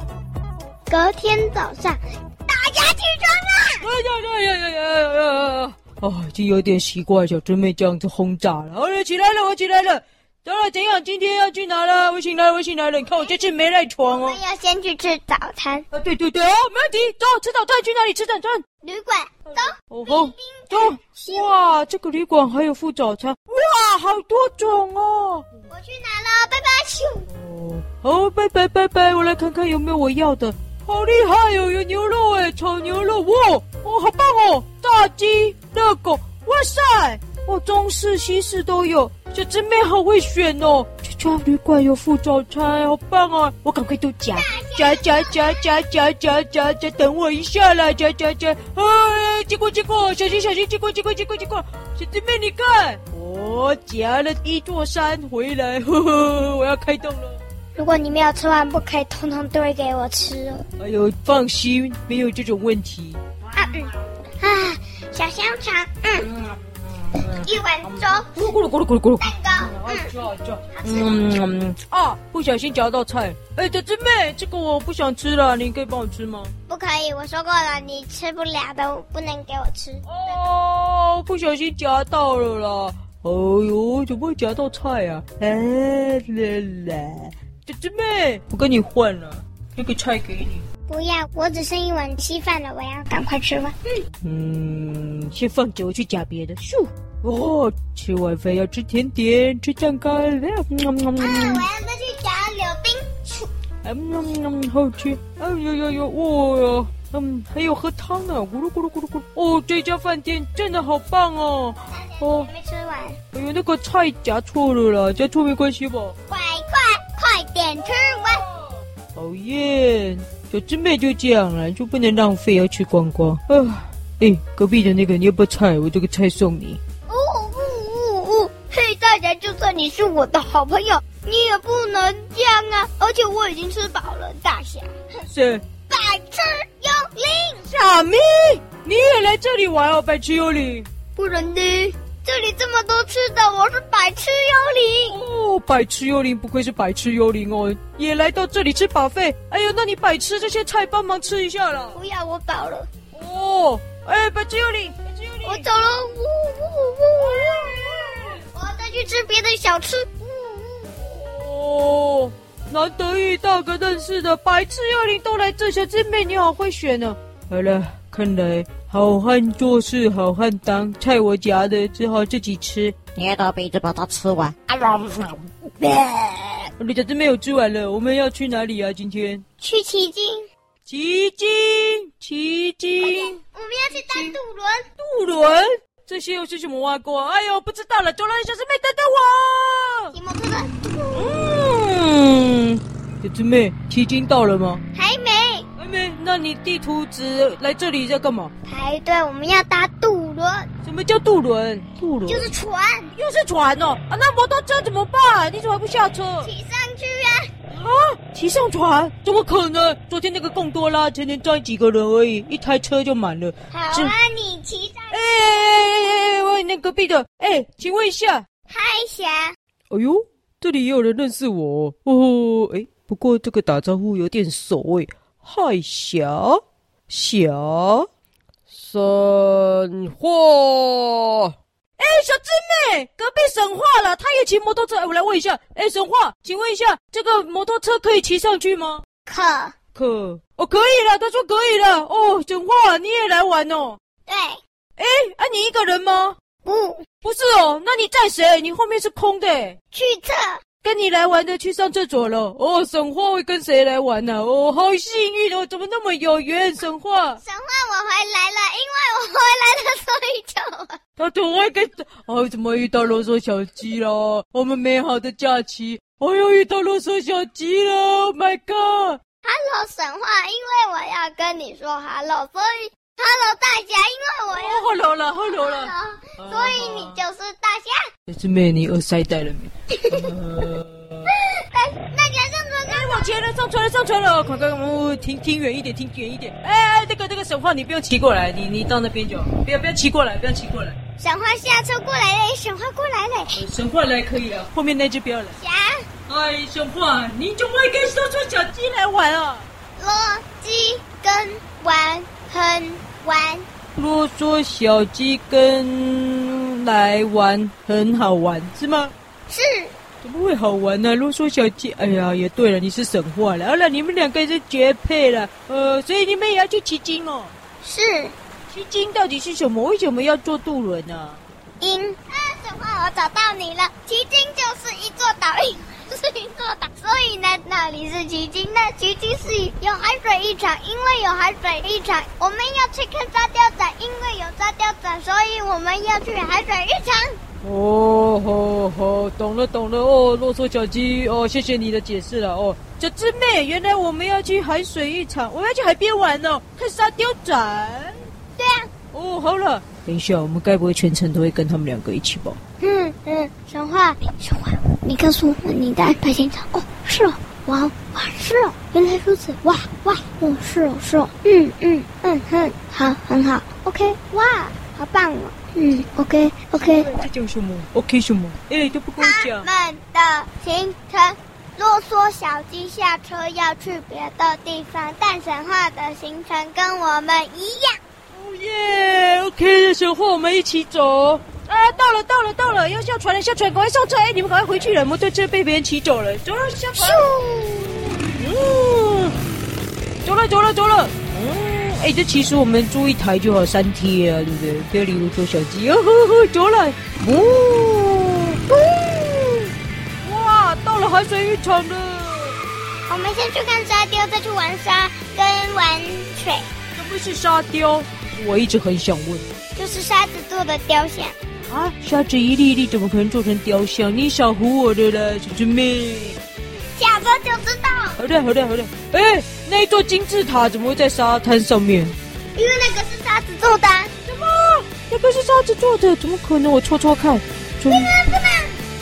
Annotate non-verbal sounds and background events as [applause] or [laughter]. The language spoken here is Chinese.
隔天早上，大家起床啦！啊哎呀呀呀呀呀呀！啊，已经有点习惯小真妹这样子轰炸了。好了，起来了，我起来了。怎了怎样？今天要去哪了？我醒来，我醒来了。你看我这次没赖床我哦们。要先去吃早餐，啊，对对对，哦，没问题。走，吃早餐去哪里吃早餐？旅馆走。哦吼，走！哇，这个旅馆还有附早餐，哇，好多种哦。我去哪了？拜拜！咻。哦，好，拜拜拜拜，我来看看有没有我要的。好厉害哦，有牛肉哎，炒牛肉哇，哦，好棒哦，炸鸡、热狗，哇塞，哦，中式、西式都有，小真妹好会选哦。这家旅馆有附早餐，好棒啊！我赶快都夹夹夹夹夹夹夹夹夹，等我一下啦，夹夹夹，啊，结果结果，小心小心，结果结果结果结果，小真妹你看，我夹了一座山回来，呵呵，我要开动了。如果你没有吃完，不可以通通堆给我吃哦。哎呦，放心，没有这种问题。啊嗯，啊，小香肠，嗯，一碗粥，咕噜咕噜咕噜咕噜咕噜。蛋糕，嗯，嗯啊，不小心夹到菜。哎，小姊妹，这个我不想吃了，你可以帮我吃吗？不可以，我说过了，你吃不了的，不能给我吃。哦，不小心夹到了啦。哎呦，怎么会夹到菜啊？哎啦啦，小姊妹，我跟你换了，这个菜给你。不要，我只剩一碗稀饭了，我要赶快吃完。嗯，先放着，我去夹别的。咻，哦，吃完饭要吃甜点，吃蛋糕嗯了。啊，我要再去夹柳丁。咻嗯嗯嗯，好吃。哎呦呦呦，哦哟，嗯，还有喝汤呢，咕噜咕噜咕噜咕噜。哦，这家饭店真的好棒哦。哦还，没吃完，哎呦，那个菜夹错了啦，夹错没关系吧？快快快点吃完。讨厌，小姊妹就这样了，就不能浪费，要吃光光。啊，哎，隔壁的那个，你要不要菜？我这个菜送你。哦呜呜呜！嘿，大家，就算你是我的好朋友，你也不能这样啊！而且我已经吃饱了，大侠。是百吃幽灵，傻咪，你也来这里玩哦，白痴幽灵。不然呢？这里这么多吃的，我是百吃幽灵。哦，白痴幽灵不愧是白痴幽灵哦，也来到这里吃把费。哎呦，那你白痴这些菜帮忙吃一下啦。不要，我饱了，哦，哎，白痴幽灵，白痴幽灵，我走了。呜呜呜呜！我要再去吃别的小吃。呜呜哦，难得遇到个认识的白痴幽灵都来这，小姐妹你好会选呢、好了，看来好汉做事好汉当，菜我夹的，只好自己吃。捏着鼻子把它吃完。我的小姐妹有吃完了，我们要去哪里啊？今天去奇经，奇经，奇经。我们要去丹渡轮。渡轮，这些又是什么蛙锅？哎呦，不知道了，走了，小师妹，等等骑摩托车我。嗯，小师妹，七经到了吗？还没还没。那你地图纸来这里在干嘛？排队，我们要搭渡轮，什么叫渡轮？渡轮就是船，又是船哦。啊，那摩托车怎么办？你怎么还不下车？骑上去啊！啊，骑上船？怎么可能？昨天那个贡多拉才能载几个人而已，一台车就满了。好这啊，你骑上哎哎哎哎！喂，那隔壁的，哎，请问一下，嗨侠，哎呦，这里也有人认识我哦哦。哎，不过这个打招呼有点熟哎。嗨，小小三花。哎，小智妹，隔壁神话了，他也骑摩托车。哎，我来问一下，哎，神话，请问一下，这个摩托车可以骑上去吗？可可，哦，可以了，他说可以了。哦，神话，你也来玩哦。对哎，啊，你一个人吗？不不是哦，那你载谁？你后面是空的哎。去厕，跟你来玩的去上厕所了。哦，神话会跟谁来玩呢、哦，好幸运哦，怎么那么有缘？神话，神话我回来了，因为我回来了，所以就玩他总会跟……哦，怎么遇到啰嗦小鸡了？我们美好的假期，我又遇到啰嗦小鸡了！Oh my god！ Hello 神话，因为我要跟你说 Hello，所以 Hello 大家，因为我哦要，后楼了，后楼了。 Hello，所以你就是大家。 [laughs] 小师妹，你耳塞戴了没？呃那那个上车哎，往前了，上船了，上船了！快快，我、哦、停停远一点，停远一点。哎，哎那个那个神话，你不用骑过来，你你到那边就好，不要不要骑过来，不要骑过来。神话下车过来嘞，神话过来嘞，呃神话来可以啊，后面那只不要来。侠哎，小胖，你怎么会跟说出小鸡来玩啊？逻辑跟玩很玩，啰嗦小鸡跟来玩很好玩是吗？是怎么会好玩呢、啰嗦小鸡，哎呀，也对了，你是神话了。好了，你们两个是绝配了，呃，所以你们也要去骑鲸哦。是骑鲸到底是什么？为什么要坐渡轮呢、啊？因。啊，神话我找到你了，奇经就是一座岛，一是一座岛，所以呢，那里是奇经，那奇经是有海水一场，因为有海水一场，我们要去看沙雕展，因为有沙雕展，所以我们要去海水浴场。哦吼吼，懂了懂了哦，啰嗦小鸡哦，谢谢你的解释了哦。小智妹，原来我们要去海水浴场，我们要去海边玩哦，看沙雕展。对啊，哦，好了，等一下，我们该不会全程都会跟他们两个一起吧？嗯嗯，神话，神话，你告诉我你的安排行程哦，是哦，哇哦哇是哦，原来如此，哇哇，哦是哦是哦，嗯嗯嗯哼，好很好，OK，哇，好棒哦，嗯，OK OK，这叫什么？OK 什么？哎，都不跟我他讲。们的行程。啰嗦小鸡下车要去别的地方，但神话的行程跟我们一样。哦耶，OK 的神话，我们一起走。啊，到了到了到了，要下船了，下船，赶快上车！哎，你们赶快回去了，摩托车被别人骑走了。走了，下船。嗯，走了走了走了。嗯，哎，这其实我们租一台就好，三 T 啊，对不对？不要理我做小鸡，哦吼吼，走了。哦，哇，到了海水浴场了。我们先去看沙雕，再去玩沙跟玩水，什么是沙雕？我一直很想问就是沙子做的雕像。啊，沙子一粒一粒怎么可能做成雕像？你少唬我的啦，小师妹。下车就知道，好的，好的，好的。哎，那一座金字塔怎么会在沙滩上面？因为那个是沙子做的啊。什么？那个是沙子做的？怎么可能？我戳戳看，戳这个